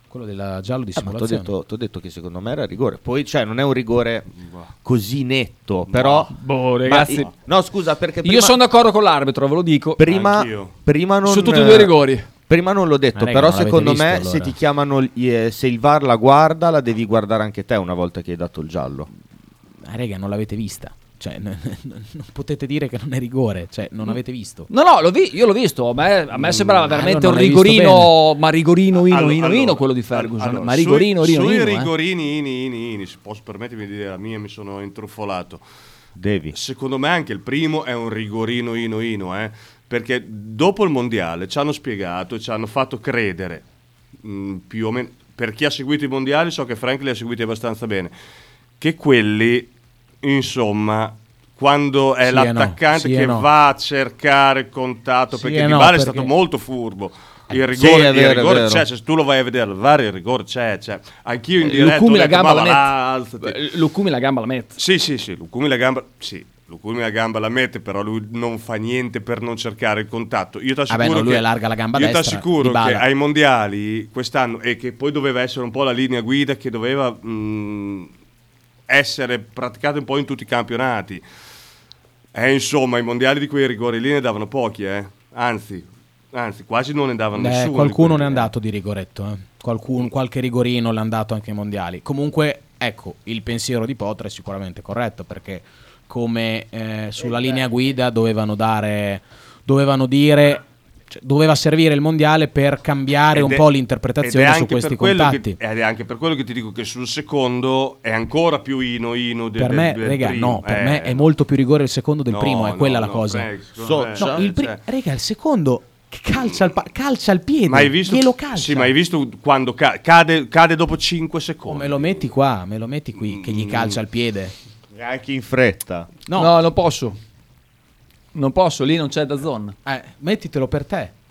del giallo di Eh, ma ti ho simulazione. detto, t'ho detto che secondo me era rigore. Poi, cioè, non è un rigore così netto, però... Boh, Ma- ragazzi. eh, no, scusa, perché prima... Io sono d'accordo con l'arbitro, ve lo dico. Prima, Anch'io. prima non... Su tutti e due i rigori. Prima non l'ho Ma detto, raga, però non l'avete secondo visto, me allora? se ti chiamano, gli- eh, se il VAR la guarda, la devi guardare anche te una volta che hai dato il giallo. Ma Eh, raga, non l'avete vista. Cioè, n- n- non potete dire che non è rigore, cioè, Mm. non avete visto. No, no, l'ho vi- io l'ho visto. A me, a me sembrava veramente Mm, eh, non un l'hai visto rigorino, ma rigorino, ino, Allora, ino, allora, ino, quello di Ferguson. allora, ma rigorino, sui, ino, sui ino. eh. rigorini, ini, ini, ini, se posso permettermi di dire la mia, mi sono intruffolato. Devi. Secondo me anche il primo è un rigorino, ino, ino, eh, perché dopo il mondiale ci hanno spiegato, ci hanno fatto credere, mh, più o meno, per chi ha seguito i mondiali, so che Frank li ha seguiti abbastanza bene, che quelli, insomma... Quando è Sì e no, l'attaccante sì e che no. va a cercare il contatto, Sì perché e Di no, Bale è perché- stato molto furbo. Il Eh, Sì, rigore, è il vero, è rigore vero. c'è, cioè, se tu lo vai a vedere al VAR il rigore c'è, c'è. anch'io in Eh, diretta Lucumi ho la detto, gamba "Ma la va, mette. alzati". Eh, Lucumi la gamba la mette. Sì, sì, sì, Lucumi la gamba, sì, Lucumi la gamba la mette, però lui non fa niente per non cercare il contatto. Io ti assicuro no, lui che allarga la gamba Io destra, ti assicuro che Dybala. ai mondiali quest'anno e che poi doveva essere un po' la linea guida che doveva mh, essere praticata un po' in tutti i campionati. Eh, insomma, i mondiali di quei rigori lì ne davano pochi, eh. Anzi, anzi, quasi non ne davano Eh, nessuno. di qualcuno quelli, ne è eh. andato di rigoretto, eh. Qualcun- qualche rigorino l'ha andato anche ai mondiali. Comunque, ecco, il pensiero di Potre è sicuramente corretto perché come eh, sulla linea guida dovevano dare, dovevano dire, cioè, doveva servire il mondiale per cambiare Ed un è- po' ed è l'interpretazione su anche questi per quello che- contatti. ed è anche per quello che ti dico che sul secondo è ancora più ino ino del, per me, del- del raga, primo. no, per Eh, me è molto più rigore il secondo del no, primo, è no, quella la no, cosa. Frank, secondo So- me- No, cioè, il pri- cioè- raga, il secondo che calcia al, pa- calcia al piede, Ma hai visto, glielo calcia. Sì, ma hai visto quando ca- cade, cade dopo 5 secondi? Oh, me lo metti qua, me lo metti qui, che gli calcia al piede. Anche in fretta. No, No. non posso. Non posso, lì non c'è da zona. eh, mettitelo per te.